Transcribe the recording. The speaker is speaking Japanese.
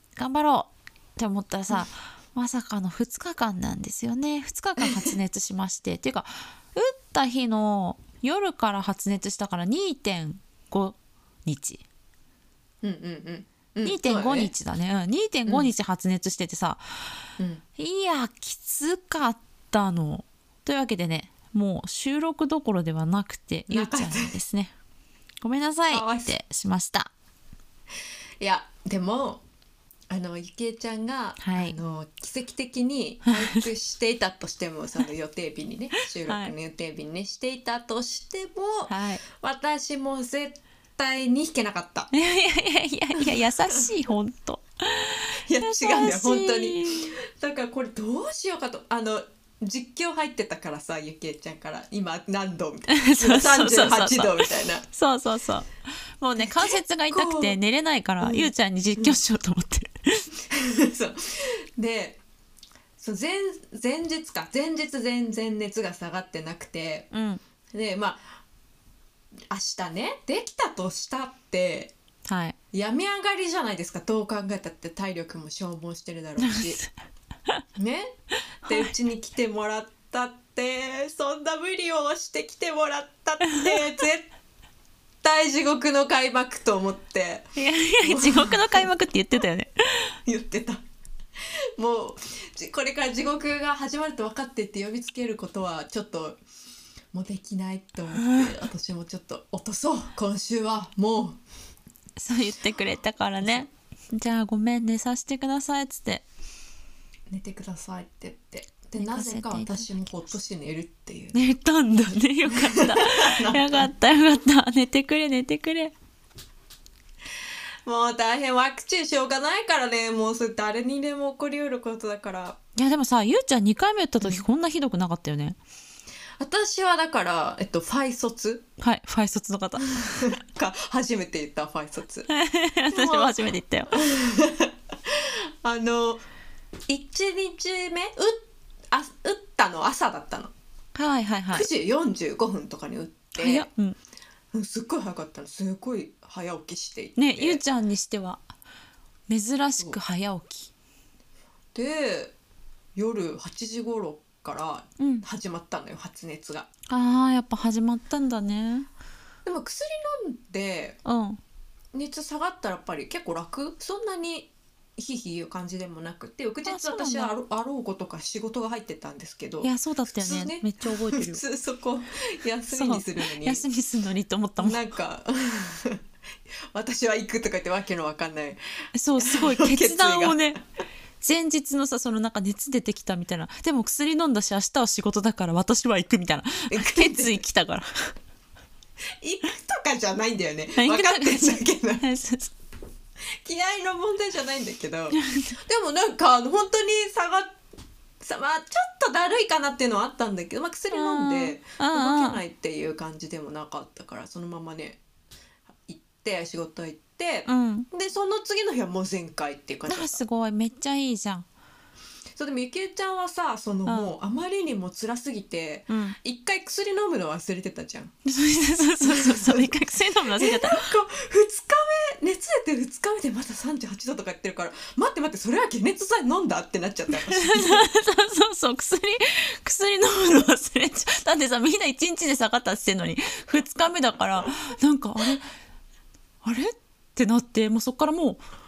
う頑張ろうって思ったらさ、まさかの2日間なんですよね2日間発熱しまして っていうか打った日の夜から発熱したから2.5日うんうんうんうん2.5日だね,、うん、2.5日発熱しててさ、そうだねいやきつかったのというわけでねもう収録どころではなくてゆうちゃんにですねごめんなさいかわいっそうてしましたうんいやでもあのゆきえちゃんが、はいあの奇跡的に回復していたとしてもその予定日にね収録 はいの予定日にねしていたとしても、はい私も絶対に弾けなかった いやいやいやいや優しい本当いや違うんだよ本当に優しいだからこれどうしようかとあの実況入ってたからさゆきえちゃんから今何度みたいな そうそうそうそう38度みたいなそうそうそうもうね関節が痛くて寝れないから、うんゆうちゃんに実況しようと思って る、そうでそう前前日か前日前々熱が下がってなくてうん、でまあ明日ねできたとしたって はい病み上がりじゃないですかどう考えたって体力も消耗してるだろう しねでうちに来てもらったってそんな無理をして来てもらったって絶対地獄の開幕と思って。いやいや地獄の開幕って言ってたよね 言ってたもうじこれから地獄が始まると分かってって呼びつけることはちょっともうできないと思って私もちょっと落とそう今週はもう そう言ってくれたからねじゃあごめん寝させてくださいっつって寝てくださいって言ってで寝なかせてぜいたかだきま私もほっとして寝るっていう寝たんだねよか ったよかったよかった寝てくれ寝てくれもう大変ワクチンしようがないからねもうそれ誰にでも起こりうることだからいやでもさゆうちゃん2回目打った時こんなひどくなかったよね、私はだからえっとファイ 卒はいファイ卒の方 か初めて言ったファイ卒私も初めて言ったよあの一日目うあ打ったの朝だったのはいはいはい9時45分とかに打って、早っ、うん、うんすっごい早かったのすごい早起きしていってねゆうちゃんにしては珍しく早起きで夜8時頃からうん始まったのよ発熱があーやっぱ始まったんだねでも薬飲んでうん熱下がったらやっぱり結構楽そんなにひいひいいう感じでもなくて翌日あそうなんだ私はあろあろうことか仕事が入ってたんですけどいやそうだったよ普ね通ねめっちゃ覚えて 普るよ通そこ休みにするのに休みすんのにって思ったもんなんか 私は行くとか言ってわけのわかんないそうすごい決意が決断をね前日のさそのなんか熱出てきたみたいなでも薬飲んだし明日は仕事だから私は行くみたいな行く決意きたから行くとかじゃないんだよね分 行くとかかってんだけどそうそう気合の問題じゃないんだけどでもなんかあの本当に下がさまあちょっとだるいかなっていうのはあったんだけど、まあ、薬飲んであー動けないっていう感じでもなかったからそのままね行って仕事行って、うんでその次の日はもう全開っていう感じだあったすごいめっちゃいいじゃんそうでもゆきえちゃんはさそのんもうあまりにも辛すぎてうん一回薬飲むの忘れてたじゃん。そうそうそうそう一回薬飲むの忘れちゃったなんか2日目熱出て2日目でまた38度とか言ってるから待って待ってそれは解熱剤飲んだってなっちゃった 私そう そうそう薬薬飲むの忘れちゃうだってさみんな1日で下がったって言ってんのに2日目だからなんかあれあれってなってもうそっからも